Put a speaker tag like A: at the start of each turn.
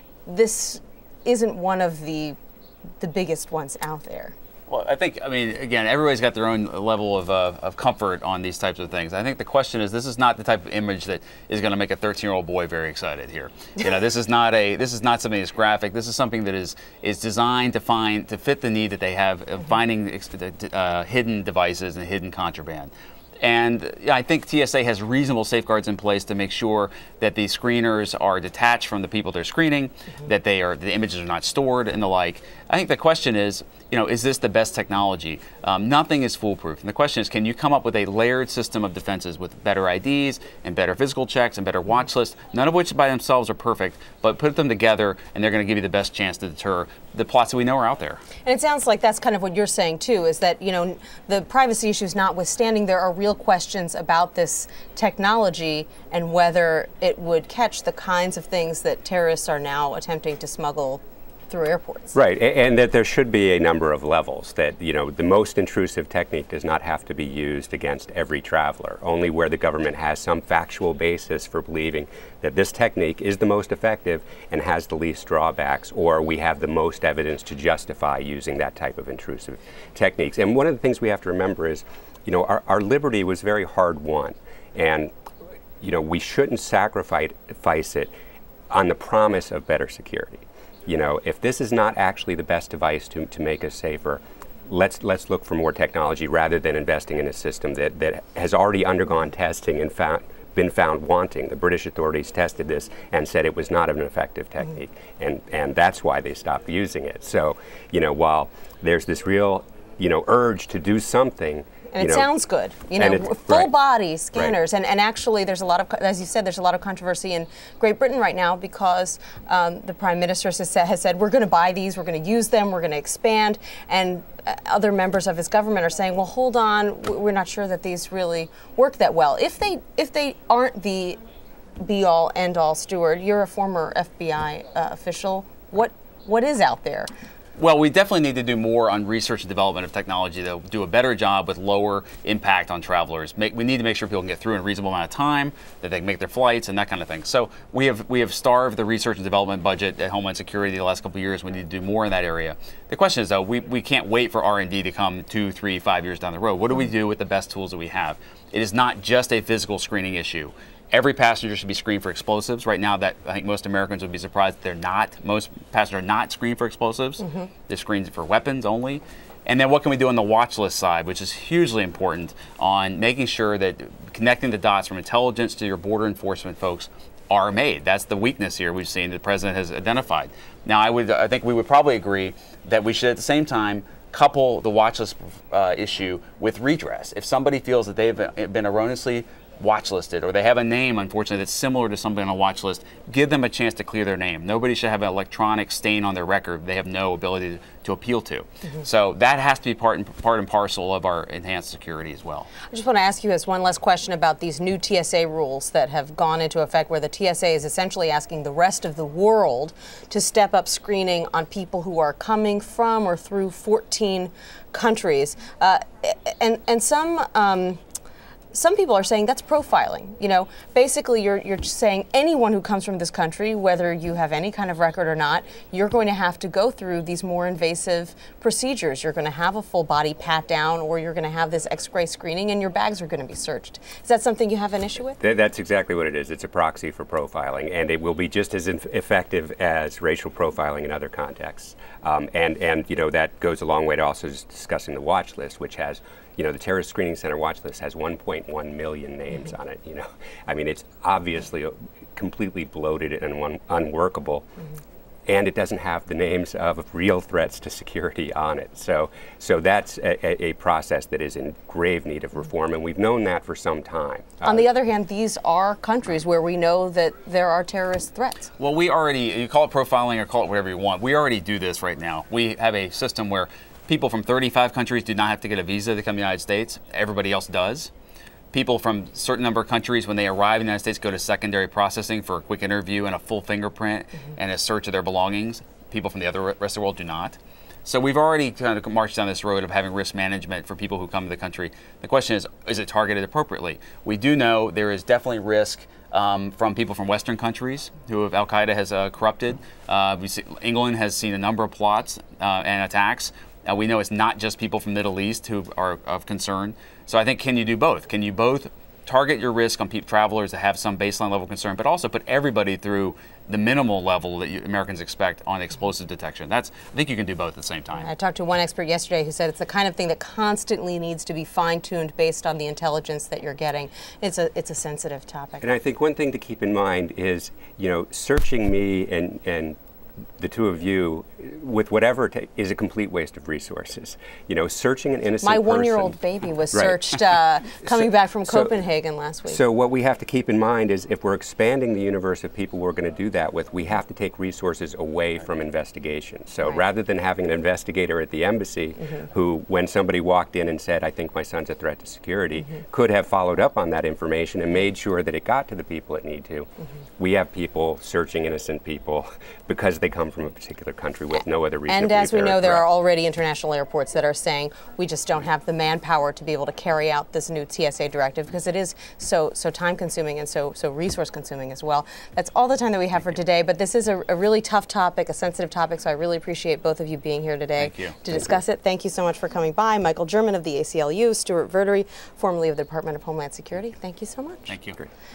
A: this isn't one of the the biggest ones out there.
B: Well, I think, I mean, again, everybody's got their own level of, uh, of comfort on these types of things. I think the question is, this is not the type of image that is going to make a 13-year-old boy very excited here. You know, this is not a, this is not something that's graphic. This is something that is is designed to find, to fit the need that they have of finding uh, hidden devices and hidden contraband. And I think TSA has reasonable safeguards in place to make sure that the screeners are detached from the people they're screening, mm -hmm. that they are the images are not stored and the like. I think the question is, you know, is this the best technology? Um, nothing is foolproof. And the question is, can you come up with a layered system of defenses with better IDs and better physical checks and better watch lists, none of which by themselves are perfect, but put them together and they're going to give you the best chance to deter the plots that we know are out there.
A: And it sounds like that's kind of what you're saying too, is that, you know, the privacy issues notwithstanding, there are real questions about this technology and whether it would catch the kinds of things that terrorists are now attempting to smuggle through airports.
C: Right, and that there should be a number of levels, that, you know, the most intrusive technique does not have to be used against every traveler, only where the government has some factual basis for believing that this technique is the most effective and has the least drawbacks, or we have the most evidence to justify using that type of intrusive techniques. And one of the things we have to remember is, you know, our, our liberty was very hard won, and, you know, we shouldn't sacrifice it on the promise of better security you know, if this is not actually the best device to, to make us safer, let's let's look for more technology rather than investing in a system that, that has already undergone testing and found been found wanting. The British authorities tested this and said it was not an effective technique, mm-hmm. and and that's why they stopped using it. So, you know, while there's this real, you know, urge to do something
A: and
C: it know,
A: sounds good. You know, full right. body scanners. Right. And, and actually, there's a lot of, as you said, there's a lot of controversy in Great Britain right now because um, the Prime Minister has said, has said we're going to buy these, we're going to use them, we're going to expand. And uh, other members of his government are saying, well, hold on, we're not sure that these really work that well. If they, if they aren't the be all, end all Stewart, you're a former FBI uh, official. What, what is out there?
B: Well, we definitely need to do more on research and development of technology that will do a better job with lower impact on travelers. Make, we need to make sure people can get through in a reasonable amount of time, that they can make their flights and that kind of thing. So we have we have starved the research and development budget at Homeland Security the last couple of years. We need to do more in that area. The question is though, we, we can't wait for R&D to come two, three, five years down the road. What do we do with the best tools that we have? It is not just a physical screening issue. Every passenger should be screened for explosives. Right now, that I think most Americans would be surprised they're not. Most passengers are not screened for explosives. Mm-hmm. They're screened for weapons only. And then what can we do on the watch list side, which is hugely important on making sure that connecting the dots from intelligence to your border enforcement folks are made. That's the weakness here we've seen the president has identified. Now, I would, I think we would probably agree that we should at the same time couple the watch list uh, issue with redress. If somebody feels that they've been erroneously watch listed or they have a name, unfortunately, that's similar to somebody on a watch list, give them a chance to clear their name. Nobody should have an electronic stain on their record they have no ability to, to appeal to. Mm-hmm. So that has to be part and, part and parcel of our enhanced security as well.
A: I just want to ask you this one last question about these new TSA rules that have gone into effect where the TSA is essentially asking the rest of the world to step up screening on people who are coming from or through 14 countries. Uh, and, and some um, some people are saying that's profiling. You know, basically you're you're saying anyone who comes from this country, whether you have any kind of record or not, you're going to have to go through these more invasive procedures. You're going to have a full body pat down, or you're going to have this X-ray screening, and your bags are going to be searched. Is that something you have an issue with?
C: That's exactly what it is. It's a proxy for profiling, and it will be just as effective as racial profiling in other contexts. Um, and and you know that goes a long way to also discussing the watch list, which has you know, the Terrorist Screening Center watch list has 1.1 million names mm-hmm. on it. You know, I mean, it's obviously completely bloated and un- unworkable. Mm-hmm. And it doesn't have the names of real threats to security on it. So, so that's a, a process that is in grave need of mm-hmm. reform, and we've known that for some time.
A: On uh, the other hand, these are countries where we know that there are terrorist threats.
B: Well, we already, you call it profiling or call it whatever you want, we already do this right now. We have a system where People from 35 countries do not have to get a visa to come to the United States. Everybody else does. People from a certain number of countries, when they arrive in the United States, go to secondary processing for a quick interview and a full fingerprint mm-hmm. and a search of their belongings. People from the other rest of the world do not. So we've already kind of marched down this road of having risk management for people who come to the country. The question is, is it targeted appropriately? We do know there is definitely risk um, from people from Western countries who Al Qaeda has uh, corrupted. Uh, see, England has seen a number of plots uh, and attacks uh, we know it's not just people from Middle East who are of concern. So I think can you do both? Can you both target your risk on people, travelers that have some baseline level concern, but also put everybody through the minimal level that you, Americans expect on explosive detection. That's I think you can do both at the same time.
A: I talked to one expert yesterday who said it's the kind of thing that constantly needs to be fine-tuned based on the intelligence that you're getting. It's a it's a sensitive topic.
C: And I think one thing to keep in mind is, you know, searching me and and the two of you with whatever is a complete waste of resources. You know, searching an innocent
A: My one-year-old baby was right. searched uh, coming so, back from Copenhagen last week.
C: So what we have to keep in mind is if we're expanding the universe of people we're going to do that with, we have to take resources away from investigation. So right. rather than having an investigator at the embassy mm-hmm. who, when somebody walked in and said, I think my son's a threat to security, mm-hmm. could have followed up on that information and made sure that it got to the people it need to. Mm-hmm. We have people searching innocent people because they come from a particular country with no other reason.
A: And as we know, there are already international airports that are saying we just don't have the manpower to be able to carry out this new TSA directive because it is so so time consuming and so so resource consuming as well. That's all the time that we have for today. But this is a, a really tough topic, a sensitive topic. So I really appreciate both of you being here today to
B: Thank
A: discuss
B: you.
A: it. Thank you so much for coming by, Michael German of the ACLU, Stewart Verdery, formerly of the Department of Homeland Security. Thank you so much.
B: Thank you. Great.